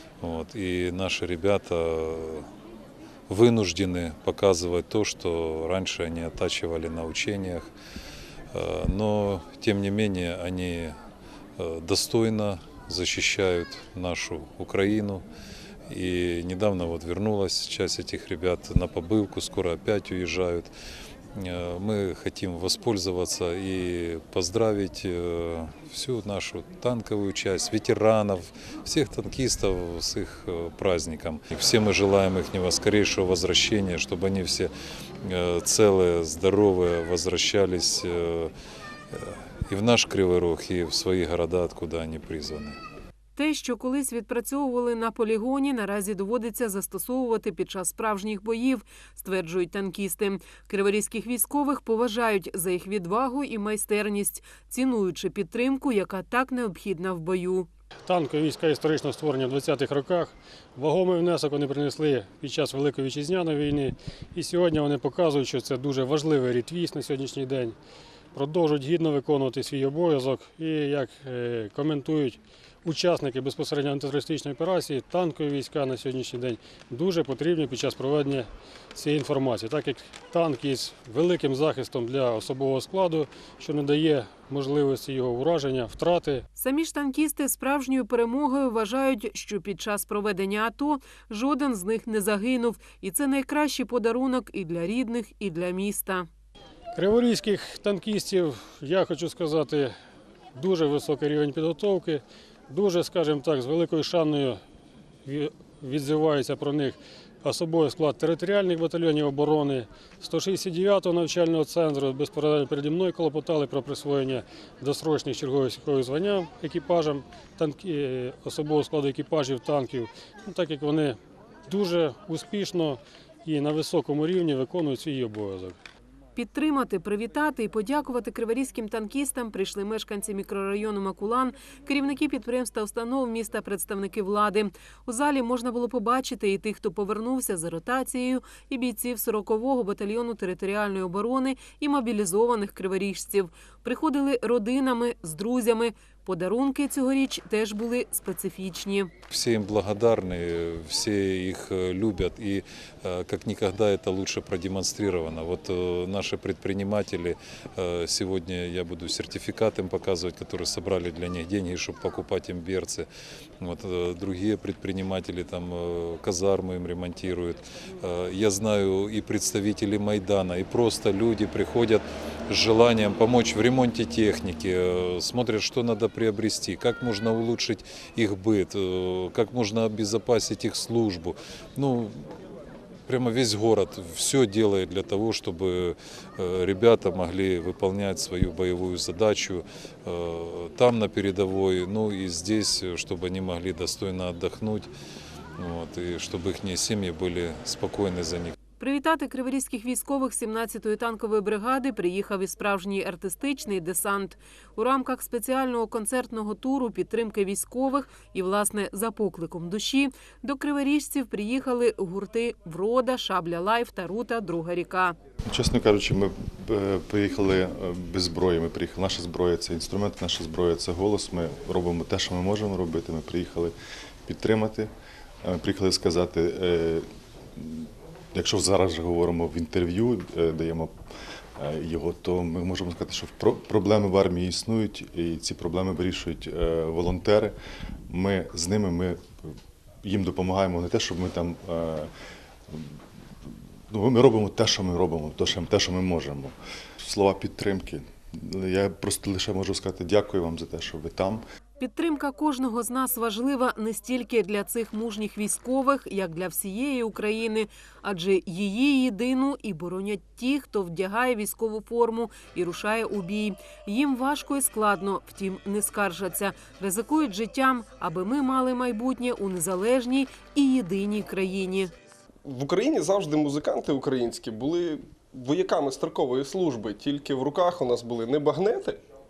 от, і наші ребята вынуждены показувати, то, что раньше они оттачивали на учениях, э, но тим не менее они э, достойно защищают нашу Украину. И недавно вот вернулась часть этих ребят на побывку, скоро опять уезжают. Э, мы хотим воспользоваться и поздравить э, всю нашу танковую часть, ветеранов, всех танкистов с их э, праздником. И все мы желаем их скорейшего возвращения, чтобы они все целые, здоровые возвращались і в наш Кривий Рог, і в свої города, откуди вони призвані. Те, що колись відпрацьовували на полігоні, наразі доводиться застосовувати під час справжніх боїв, стверджують танкісти. Криворізьких військових поважають за їх відвагу і майстерність, цінуючи підтримку, яка так необхідна в бою. Танкові війська історично створені в 20-х роках. Вагомий внесок вони принесли під час Великої вітчизняної війни. І сьогодні вони показують, що це дуже важливий рід військ на сьогоднішній день. Продовжують гідно виконувати свій обов'язок. І як е, коментують учасники безпосередньо антитерористичної операції, танкові війська на сьогоднішній день дуже потрібні під час проведення цієї інформації, так як танк є великим захистом для особового складу, що не дає можливості його ураження, втрати. Самі ж танкісти справжньою перемогою вважають, що під час проведення АТО жоден з них не загинув, і це найкращий подарунок і для рідних, і для міста. Криворізьких танкістів, я хочу сказати, дуже високий рівень підготовки, дуже, скажімо так, з великою шаною ві- відзивається про них особовий склад територіальних батальйонів оборони, 169-го навчального центру безпосередньо переді мною клопотали про присвоєння досрочних чергових військових звання екіпажам танки, е, особового складу екіпажів танків, ну, так як вони дуже успішно і на високому рівні виконують свій обов'язок. Підтримати, привітати і подякувати криворізьким танкістам прийшли мешканці мікрорайону Макулан, керівники підприємств та установ міста, представники влади. У залі можна було побачити і тих, хто повернувся за ротацією, і бійців 40-го батальйону територіальної оборони і мобілізованих криворіжців. Приходили родинами з друзями. Подарунки цьогоріч теж були специфічні. Всі їм благодарні, всі їх е, люблять і е, як ніколи це краще продемонстрировано. От е, наші підприємці сьогодні я буду сертифікатом показувати, які зібрали для них гроші, щоб покупати їм берці. От Другі підприємці там казарми їм ремонтують. Я знаю і представителі майдану, і просто люди приходять с желанием помочь в ремонте техники, э, смотрят, что надо приобрести, как можно улучшить их быт, э, как можно обезопасить их службу. Ну, прямо весь город все делает для того, чтобы э, ребята могли выполнять свою боевую задачу там на передовой, ну и здесь, чтобы они могли достойно отдохнуть, вот, и чтобы их семьи были спокойны за них. Привітати криворізьких військових 17-ї танкової бригади приїхав і справжній артистичний десант у рамках спеціального концертного туру підтримки військових і, власне, за покликом душі до криворіжців приїхали гурти Врода, Шабля Лайф та Рута Друга ріка. Чесно кажучи, ми е, приїхали е, без зброї. Ми приїхали. Наша зброя це інструмент, наша зброя це голос. Ми робимо те, що ми можемо робити. Ми приїхали підтримати. Е, Приїхали сказати, якщо зараз говоримо в інтерв'ю, е, даємо е, його, то ми можемо сказати, що про- проблеми в армії існують, і ці проблеми вирішують е, волонтери. Ми з ними ми їм допомагаємо не те, щоб ми там. Ну, ми робимо те, що ми робимо, те, що ми можемо. Слова підтримки. Я просто лише можу сказати дякую вам за те, що ви там. Підтримка кожного з нас важлива не стільки для цих мужніх військових, як для всієї України, адже її єдину і боронять ті, хто вдягає військову форму і рушає у бій. Їм важко і складно, втім не скаржаться, ризикують життям, аби ми мали майбутнє у незалежній і єдиній країні. В Україні завжди музиканти українські були вояками строкової служби, тільки в руках у нас були не багнети,